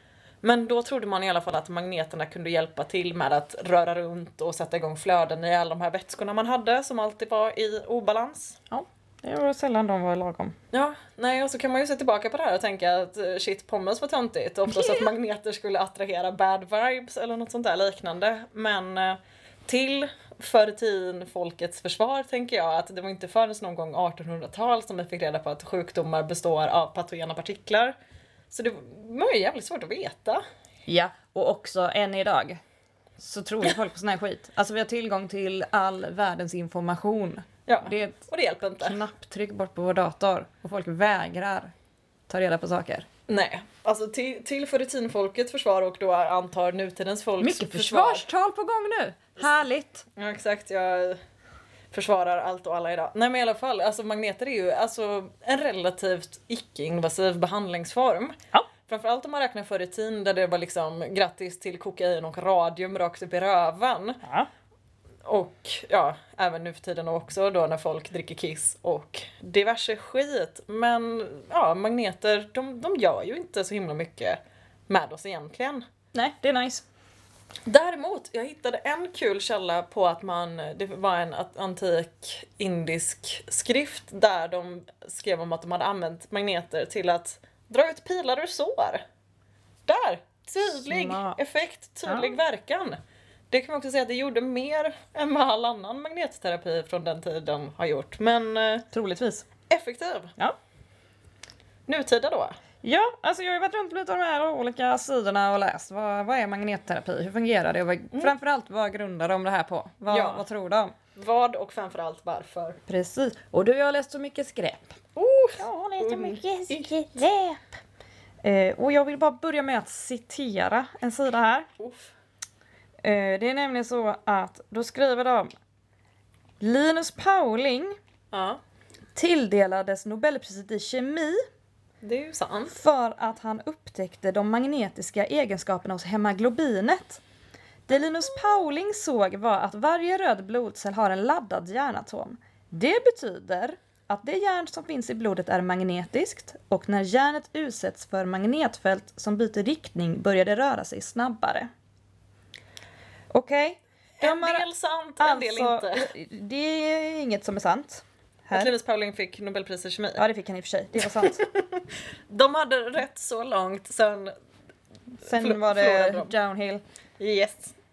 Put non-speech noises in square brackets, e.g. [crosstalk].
Men då trodde man i alla fall att magneterna kunde hjälpa till med att röra runt och sätta igång flöden i alla de här vätskorna man hade som alltid var i obalans. Ja, det var sällan de var lagom. Ja, nej och så kan man ju se tillbaka på det här och tänka att eh, shit pommes var töntigt. Oftast att magneter skulle attrahera bad vibes eller något sånt där liknande. Men eh, till förr i tiden folkets försvar tänker jag att det var inte förrän någon gång 1800-tal som vi fick reda på att sjukdomar består av patogena partiklar. Så det var ju jävligt svårt att veta. Ja, och också än idag så tror ju folk på sån här skit. Alltså vi har tillgång till all världens information. Ja, Det är ett och det hjälper inte. knapptryck bort på vår dator och folk vägrar ta reda på saker. Nej, alltså till, till för rutinfolkets försvar och då antar nutidens folks Mycket försvarstal på gång nu! Härligt! Ja exakt, jag försvarar allt och alla idag. Nej men i alla fall, alltså magneter är ju alltså, en relativt icke-invasiv behandlingsform. Ja. Framförallt om man räknar för rutin där det var liksom grattis till kokain och radium rakt upp i röven. Ja. Och ja, även nu för tiden också då när folk dricker kiss och diverse skit. Men ja, magneter de, de gör ju inte så himla mycket med oss egentligen. Nej, det är nice. Däremot, jag hittade en kul källa på att man, det var en at- antik indisk skrift där de skrev om att de hade använt magneter till att dra ut pilar ur sår. Där! Tydlig Smart. effekt, tydlig verkan. Det kan man också säga att det gjorde mer än vad all annan magnetterapi från den tiden har gjort. Men eh, Troligtvis. effektiv. Ja. Nutida då. Ja, alltså jag har ju varit runt på lite av de här olika sidorna och läst. Vad, vad är magnetterapi? Hur fungerar det? Och vad, framförallt, vad grundar de det här på? Vad, Ja. vad tror de? Vad och framförallt varför. Precis. Och du, jag har läst så mycket skräp. Oh, Jag läser mycket skräp. Eh, och jag vill bara börja med att citera en sida här. uff. Eh, det är nämligen så att då skriver de Linus Pauling Ja, tilldelades Nobelpriset i kemi det är ju sant. för att han upptäckte de magnetiska egenskaperna hos hemaglobinet. Det Linus Pauling såg var att varje röd blodcell har en laddad järnatom. Det betyder att det järn som finns i blodet är magnetiskt och när järnet utsätts för magnetfält som byter riktning börjar det röra sig snabbare. Okej? En De har del sant, en del alltså- inte. Det är inget som är sant. Att Här. Linus Pauling fick Nobelpriset i kemi. Ja, det fick han i och för sig. Det [laughs] var sant. De hade rätt så långt sen... Förlo- Sen var förlorade det de. downhill. Yes.